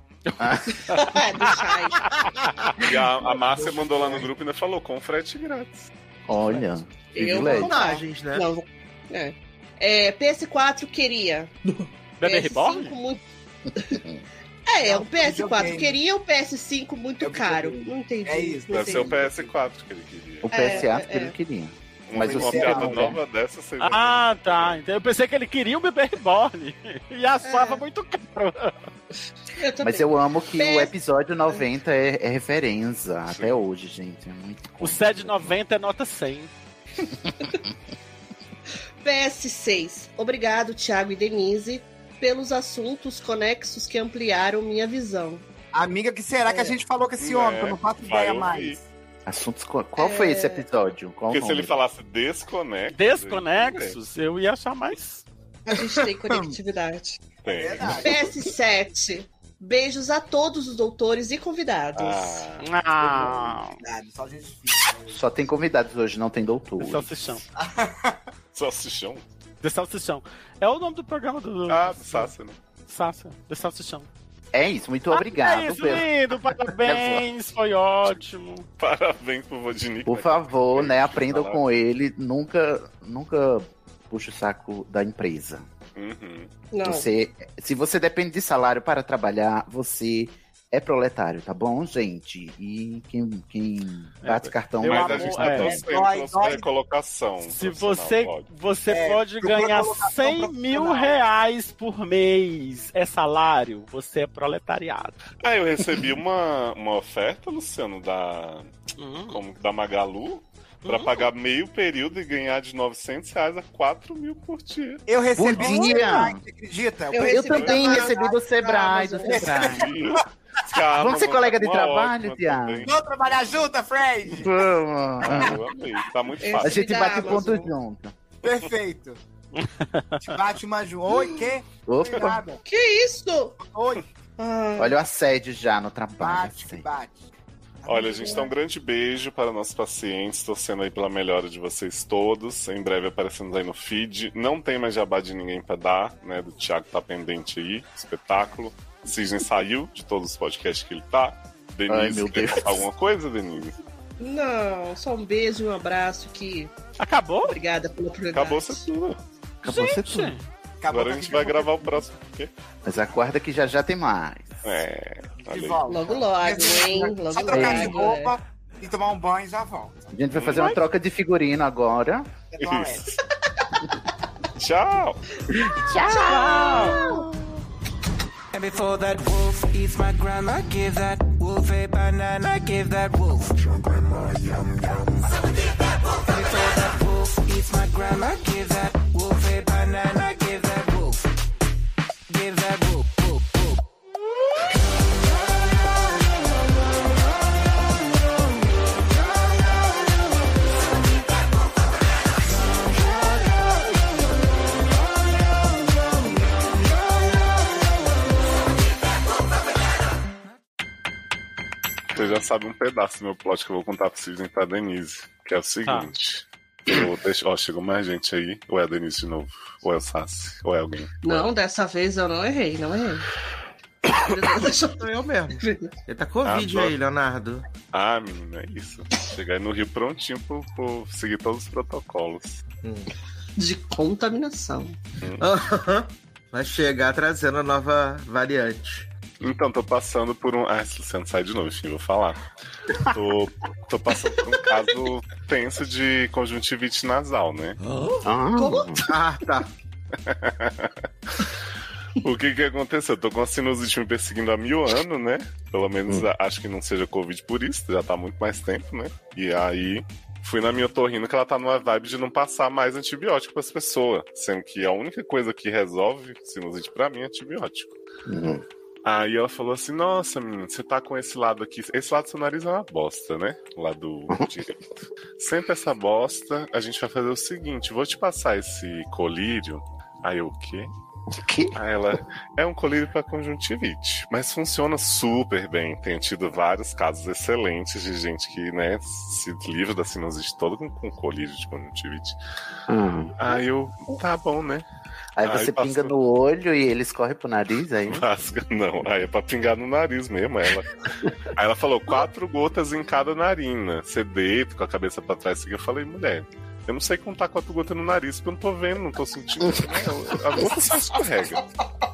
É, deixa aí. E a, a Márcia mandou lá no grupo e ainda falou, com frete grátis. Olha. Eu privilégio. vou dar. Personagens, né? Não, é. É, PS4 queria. Bebê PS5 é reborn? muito- É, Não, o PS4 videogame. queria um o PS5 muito É o caro. videogame. Não entendi. É isso, não Deve ser o entendi. PS4 que ele queria. O PSA é, que ele é. queria. Uma, Mas o uma Ciro piada não, né? nova dessa, vocês Ah, tá. Então eu pensei que ele queria o bebê reborn. E É. achava muito caro. Eu também. Mas eu amo que Pe- o episódio 90 é, é referência até hoje, gente. É muito O 790 é nota 100. PS6. Obrigado, Thiago e Denise, pelos assuntos conexos que ampliaram minha visão. Amiga, que será que a gente falou com esse É, homem? Que eu não faço vai ideia ouvir. mais. Assuntos. co- Qual foi esse episódio? Qual Porque o se ele número? falasse desconexo... Desconexos, né, eu ia achar mais. A gente tem conectividade. Tem. É Verdade. PS7. Beijos a todos os doutores e convidados. Ah, Ah, Verdade, Só gente fina. Só tem convidados hoje, não tem doutor. de salsichão. salsichão? De salsichão. É o nome do programa do. Ah, do Sassi, né? Sassa. De salsichão. É isso, muito obrigado. É isso, pelo- lindo. Parabéns. Foi ótimo. Parabéns pro Vodinic. Por favor, né? Aprendam Falar. com ele. Nunca, nunca puxa o saco da empresa. Uhum. Não. Você, se você depende de salário para trabalhar, você é proletário, tá bom, gente? E quem, quem bate cartão Meu Mas a amor, gente tá é. torcendo Dói, pela dói. sua recolocação. Se profissional, você, pode. você É, pode procura ganhar colocação 100 mil profissional. reais por mês, é salário, você é proletariado. Ah, eu recebi uma, uma oferta, Luciano, da, como, da Magalu. Pra Hum. pagar meio período e ganhar de 900 reais a 4 mil por dia. Eu recebi Bom um dia. Sebrae, você acredita? Eu recebi da Amazon. do Da Amazon. Sebrae. Que a Vamos ser Amazon colega de tá uma trabalho, ótima Thiago? também. Vamos trabalhar junto, Fred? Vamos. Eu amei. Tá muito Esse- A é fácil. gente Me dá bate Amazon. ponto junto. Perfeito. Te bate uma ju... Oi, que? Foi Opa, nada. Que isso? Oi, Ah, olha o assédio já no trabalho. bate, que assim. bate. Olha, gente, dá um grande beijo para nossos pacientes, torcendo aí pela melhora de vocês todos. Em breve aparecemos aí no feed. Não tem mais jabá de ninguém para dar, né? Do Thiago tá pendente aí, espetáculo. Cisne saiu de todos os podcasts que ele tá. Denise, Ai, meu quer Deus. falar alguma coisa, Denise? não, só um beijo e um abraço que Acabou? obrigada pela oportunidade. Acabou essa tudo. Acabou você tudo. Gente, Acabou Agora a com gente aquele vai gravar o próximo. Porque... Mas aguarda que já já tem mais. É, De olha aí. volta. Logo logo, hein? Logo é. Só trocar de logo, roupa e tomar um banho e já volta. A gente vai fazer uma troca de figurino agora. É toalete. Isso. Tchau! And before that wolf eats my ground, I give that wolf a banana. I give that wolf your grandma yum yum. And before that wolf eats my ground, I give that wolf a banana. I give that wolf, give that wolf, wolf, wolf. Você já sabe um pedaço do meu plot que eu vou contar pro Sidney e pra Denise. Que é o seguinte. Eu deixo... Ó, chegou mais gente aí. Ou é a Denise de novo. Ou é o Sassi. Ou é alguém. Não, dessa vez eu não errei, não errei. Deixa eu- Sou eu mesmo. Ele tá com Covid Ah, bom. aí, Leonardo. Ah, menina, é isso. Chegar aí no Rio prontinho pro, pro seguir todos os protocolos. De contaminação. Vai chegar trazendo a nova variante. Então, tô passando por um. Ah, se você não sai de novo, enfim, vou falar. Tô, tô passando por um caso tenso de conjuntivite nasal, né? Como? Ah, tá. O que que aconteceu? Eu tô com a sinusite me perseguindo há mil anos, né? Pelo menos a- acho que não seja Covid por isso, já tá há muito mais tempo, né? E aí fui na minha otorrino que ela tá numa vibe de não passar mais antibiótico pras pessoas, sendo que a única coisa que resolve sinusite pra mim é antibiótico. Aí ela falou assim: Nossa, menina, você tá com esse lado aqui. Esse lado do seu nariz é uma bosta, né? O lado direito. Sempre essa bosta, a gente vai fazer o seguinte: vou te passar esse colírio. Aí eu, o quê? Que? Aí ela é um colírio para conjuntivite, mas funciona super bem. Tenho tido vários casos excelentes de gente que, né, se livra da sinusite toda com, com colírio de conjuntivite. Hum. Aí eu, tá bom, né? Aí você passa- pinga no olho e ele escorre pro nariz aí. Vasca, não. Aí é pra pingar no nariz mesmo. Ela. Aí ela falou quatro gotas em cada narina. Você deita com a cabeça pra trás. assim, Eu falei, mulher, eu não sei contar quatro gotas no nariz, porque eu não tô vendo, não tô sentindo. né? A gota só escorrega.